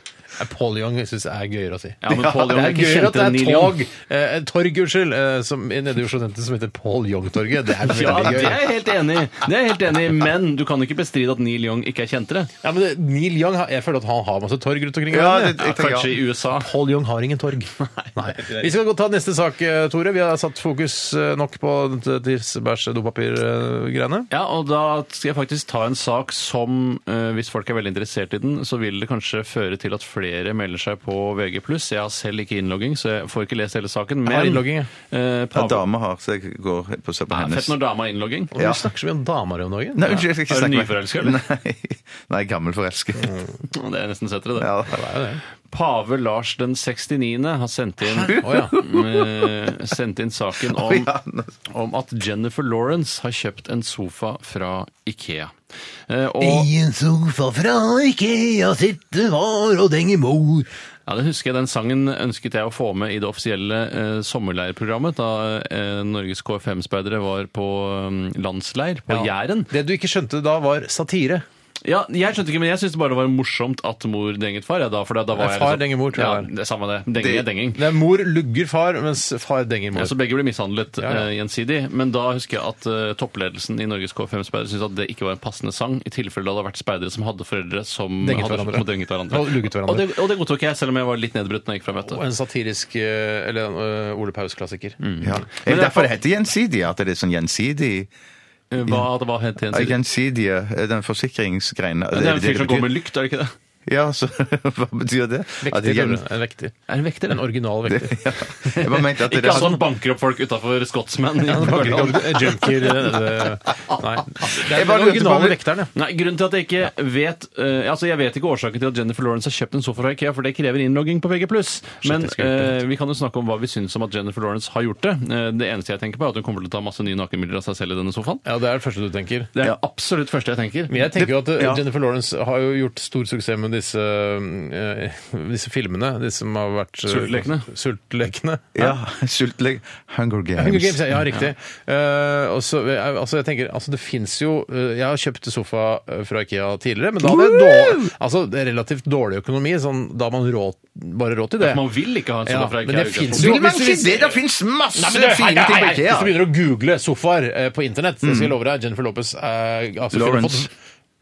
Paul Young jeg synes er gøyere å si. Ja, men Paul Young det er er ikke gøyere at det kjentere er enn Neil tog, Young. eh, torg, unnskyld, eh, som, nede i Oslo sentrum som heter Paul Young-torget. Det er veldig Ja, det gøy. er jeg helt enig i. Det er jeg helt enig i, Men du kan ikke bestride at Neil Young ikke er kjentere. Ja, men det, Neil Young, har- jeg føler at han har masse torg rundt omkring. i Ja, verden, jeg. det- jeg tenker, Kanskje i USA. Paul Young har ingen torg. Nei. Vi skal gå ta neste sak, eh, Tore. Vi har satt fokus eh, nok på d- disse bæsj- og dopapir-greiene. Ja, og da skal jeg faktisk ta en sak som, eh, hvis folk er veldig interessert i den, så vil det kanskje føre til at flere melder seg på VG+. Jeg har selv ikke innlogging, så jeg får ikke lest hele saken. Men har innlogging, jeg. Eh, Ja, Pavel- dame har, så jeg går på å se på Nei, hennes. Fett når dama har innlogging. Vi snakker så mye om damer om dagen. Nei, unnskyld, jeg skal ikke Er du snakke med- nyforelsket, eller? Nei, Nei gammel forelsket. Det er nesten settere, det. Ja. Pave Lars den 69. har sendt inn, Å, ja. eh, sendt inn saken om, Å, ja. om at Jennifer Lawrence har kjøpt en sofa fra Ikea. Eh, og en sofa fra Ikea sitter far og denger mor. Ja, det husker jeg. Den sangen ønsket jeg å få med i det offisielle eh, sommerleirprogrammet da eh, Norges KFM-speidere var på eh, landsleir på Jæren. Det du ikke skjønte da, var satire. Ja, jeg skjønte ikke, men jeg syntes det bare var morsomt at mor denget far. Ja, da, for da, da Nei, var jeg liksom- far denger mor, tror jeg ja, det var. det. er Samme det. Denging er denging. Det er mor lugger far, mens far denger mor. Ja, så begge ble mishandlet Ja, ja. eh, gjensidig. Men da husker jeg at eh, toppledelsen i Norges KFM-speidere syntes at det ikke var en passende sang, i tilfelle det hadde vært speidere som hadde foreldre som Denget hadde hverandre. som denget hverandre. Og lugget hverandre. Og det, og det godtok jeg, selv om jeg var litt nedbrutt når jeg gikk fra møtet. Og en satirisk eh, Eller en eh, Ole Paus-klassiker. Ja. Er det derfor det heter gjensidige? At det er sånn gjensidig? Eh, Hva, det var helt Ja, gjensidig. Gjensidige, eh, den forsikringsgreien Ja, Det er en fyr som går med betyr? lykt, er det ikke det? Ja, så hva betyr det? At Vekter, det gjen- Tore. En vekter. Er det en vekter? En original vekter. Ja. Jeg bare mente at det Ikke er at han sånn banker opp folk utafor Scotsman. Ja, det var ikke om- eh, Junker eh, det- Nei. Det er den Jeg bare lurte på om originale vi- vekteren, ja. Nei, grunnen til at Jeg ikke vet eh, altså jeg vet ikke årsaken til at Jennifer Lawrence har kjøpt en sofa fra Ikea, for det krever innlogging på VG+. Men jeg skal gjøre det. eh, vi kan jo snakke om hva vi syns om at Jennifer Lawrence har gjort det. Eh, det eneste jeg tenker på, er at hun kommer til å ta masse nye nakenbilder av seg selv i denne sofaen. Ja, det er det første du tenker. Det er absolutt første jeg tenker. Men jeg tenker jo at eh, ja. Jennifer Lawrence har jo gjort stor suksess med disse, eh, disse filmene. De som har vært eh, Sultlekene. Sultlekene. Ja, sultleg. Hunger Games. Hunger Games, ja, ja riktig. Eh, og så, eh, altså, jeg tenker, altså, det fins jo eh, Jeg har kjøpt sofa eh, fra Ikea tidligere, men da hadde jeg dårlig, altså, det er relativt dårlig økonomi. Sånn, da har man råd, bare råd til det. Man vil ikke ha en sofa Ja, fra men Ikea. det i finnes utgangspunktet. jo- Vil man Hvis du- ikke det? Det fins masse Nei, men du, hei, fine hei, ting på hei. Hvis du IKEA. begynner å google sofaer eh, på internett, så skal jeg love deg Jennifer Lopez eh, altså, hun har Lawrence. fått-